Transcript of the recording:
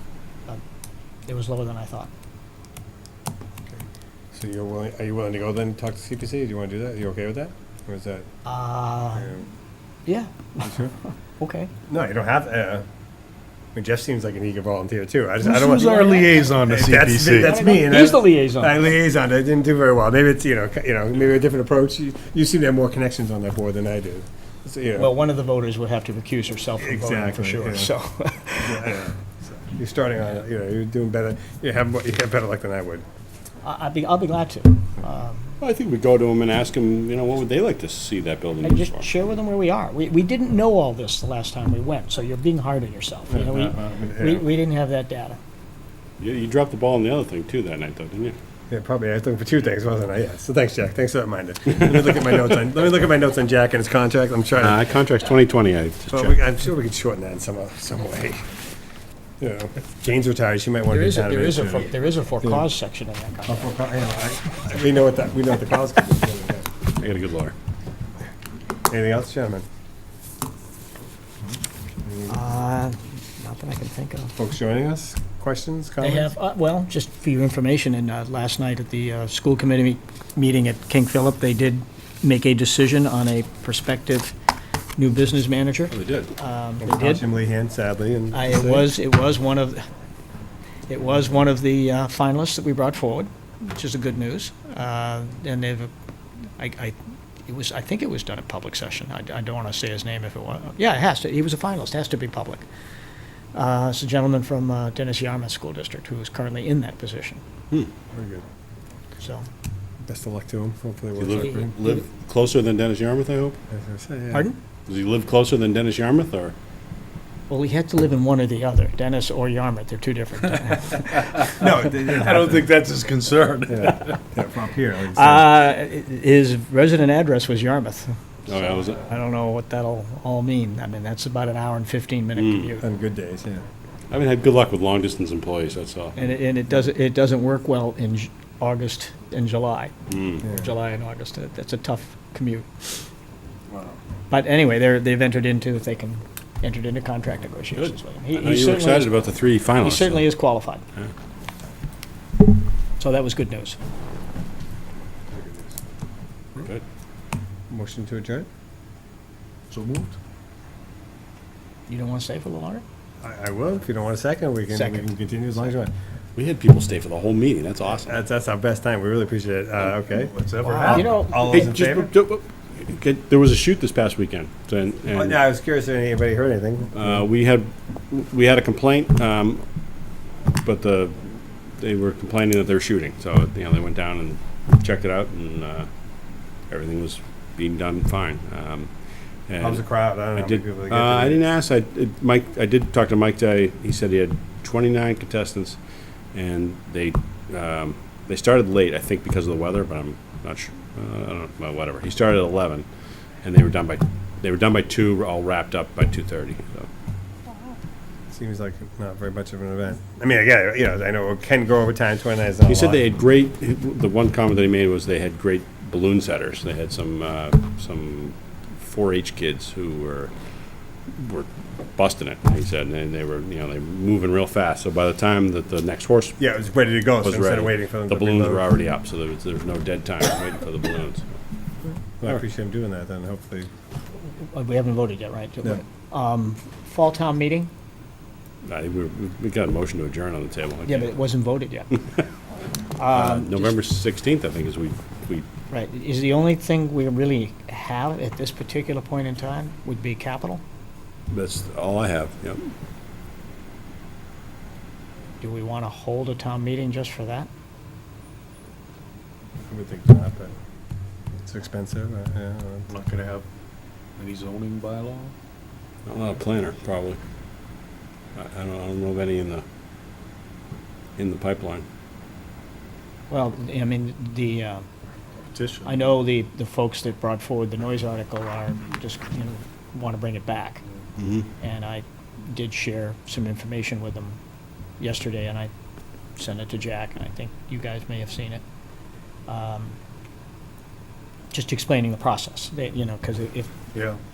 But It was lower than I thought. So you're willing, are you willing to go then talk to CPC? Do you want to do that? Are you okay with that? Or is that? Uh, um, yeah, you sure? okay. No, you don't have, uh, I mean, Jeff seems like an eager volunteer too. I just, I don't want. Who's our liaison to Hey, that's- CPC? That's me, and He's I- the liaison. I liaisoned. I didn't do very well. Maybe it's, you know, c- you know, maybe a different approach. You, you seem to have more connections on that board than I do. So, you know, Well, one of the voters would have to recuse herself from voting for Exactly, sure, yeah. so. yeah, so You're starting on, you know, you're doing better. You have, more- you have better luck than I would. I- I'd be, I'll be glad to. Um, I think we go to them and ask them, you know, what would they like to see that building And used just for? share with them where we are. We, we didn't know all this the last time we went, so you're being hard on yourself. You uh, know, we, we, we didn't have that data. You, you dropped the ball on the other thing too that night though, didn't you? Yeah, probably. I was looking for two things, wasn't I? Yeah. So thanks, Jack. Thanks for that reminder. Let me look at my notes on, let me look at my notes on Jack and his contract. I'm trying to. Uh, contract's twenty twenty, I just Well, we, checked. I'm sure we could shorten that in some, some way. You know, if Jane's retired, she might There want to be is, a- down a there bit. is a, too. for- there is a for cause section in that contract. Well, I- I- I- We know what that, we know what the cause could be. I got a good lawyer. Anything else, gentlemen? Uh, not that I can think of. Folks joining us? Questions, They comments? have, uh, well, just for your information, and uh, last night at the uh, school committee me- meeting at King Philip, they did make a decision on a prospective new business manager. Oh, They did. Um, And They without did. Jim Lehan, sadly, and. I- It was, it was one of, it was one of the uh, finalists that we brought forward, which is the good news. Uh, And they've, I, I, it was, I think it was done at public session. I I don't want to say his name if it was, yeah, it has to, he was a finalist, has to be public. Uh, It's a gentleman from uh, Dennis Yarmouth School District who is currently in that position, Very good. so. Best of luck to him. Hopefully it You works out for him. live, live closer than Dennis Yarmouth, I hope? As I say, yeah. Pardon? Does he live closer than Dennis Yarmouth or? Well, he had to live in one or the other, Dennis or Yarmouth, they're two different. No, it didn't I don't think that's his concern. Yeah, yeah, from up here. like you said. Uh, His resident address was Yarmouth. Oh, yeah, was it? I don't know what that'll all mean. I mean, that's about an hour and 15 minute Hmm. commute. On good days, yeah. I haven't had good luck with long distance employees, that's all. And it, and it doesn't, it doesn't work well in J- August and July, Hmm. yeah. July and August. That- That's a tough commute. Wow. But anyway, they're, they've entered into, if they can, entered into contract negotiations with him. He- I he know you were certainly is- excited about the three finalists. He certainly though. is qualified. So that was good news. Good. Motion to adjourn? So moved. You don't want to stay for a little longer? I, I will. If you don't want a second, we can, we Second. can continue as long as you want. We had people stay for the whole meeting, that's awesome. That's, that's our best time. We really appreciate it. Uh, okay. Whatever Wow. happened. You know- All Hey, those in just- favor? d- d- get- There was a shoot this past weekend, and, Oh, and no, I was curious if anybody heard anything. Uh, we had, we had a complaint, um, but the, they were complaining that they were shooting, so, you know, they went down and checked it out, and, uh, everything was being done fine, um. and- How's the crowd? I don't know. I how did, many people they uh, get to I the- didn't ask, I, it- Mike, I did talk to Mike today, he said he had twenty-nine contestants, and they, um, they started late, I think because of the weather, but I'm not sure, uh, I don't, well, whatever, he started at eleven, and they were done by, they were done by two, all wrapped up by two-thirty, so. Seems like not very much of an event. I mean, I get it, you know, I know it can go over time, twenty-nine is not a He said lot. they had great, the one comment that he made was they had great balloon setters. They had some, uh, some 4-H kids who were, were busting it, he said, and they were, you know, they were moving real fast. So by the time that the next horse Yeah, it was ready to go, so was instead ready, of waiting for them to the balloons were reload. already up, so there was, there was no dead time waiting for the balloons. I appreciate him doing that, then hopefully. Uh, We haven't voted yet, right? No. Um, Fall town meeting? I, we, we got a motion to adjourn on the table. Yeah, I but um, it can't- wasn't voted yet. Uh, November 16th, I think, is we, we, Right, is the only thing we really have at this particular point in time would be capital? that's all I have, yep. Do we want to hold a town meeting just for that? I would think not, but it's expensive, uh, yeah. I'm not gonna have any zoning bylaw. I'm not a planner, probably. I, I don't, I don't know of any in the, in the pipeline. Well, I mean, the, uh, Petition. I know the, the folks that brought forward the noise article are just, you know, want to bring it back. Mm-hmm. And I did share some information with them yesterday, and I sent it to Jack, and I think you guys may have seen it. Um, Just explaining the process, that, you know, because if, Yeah.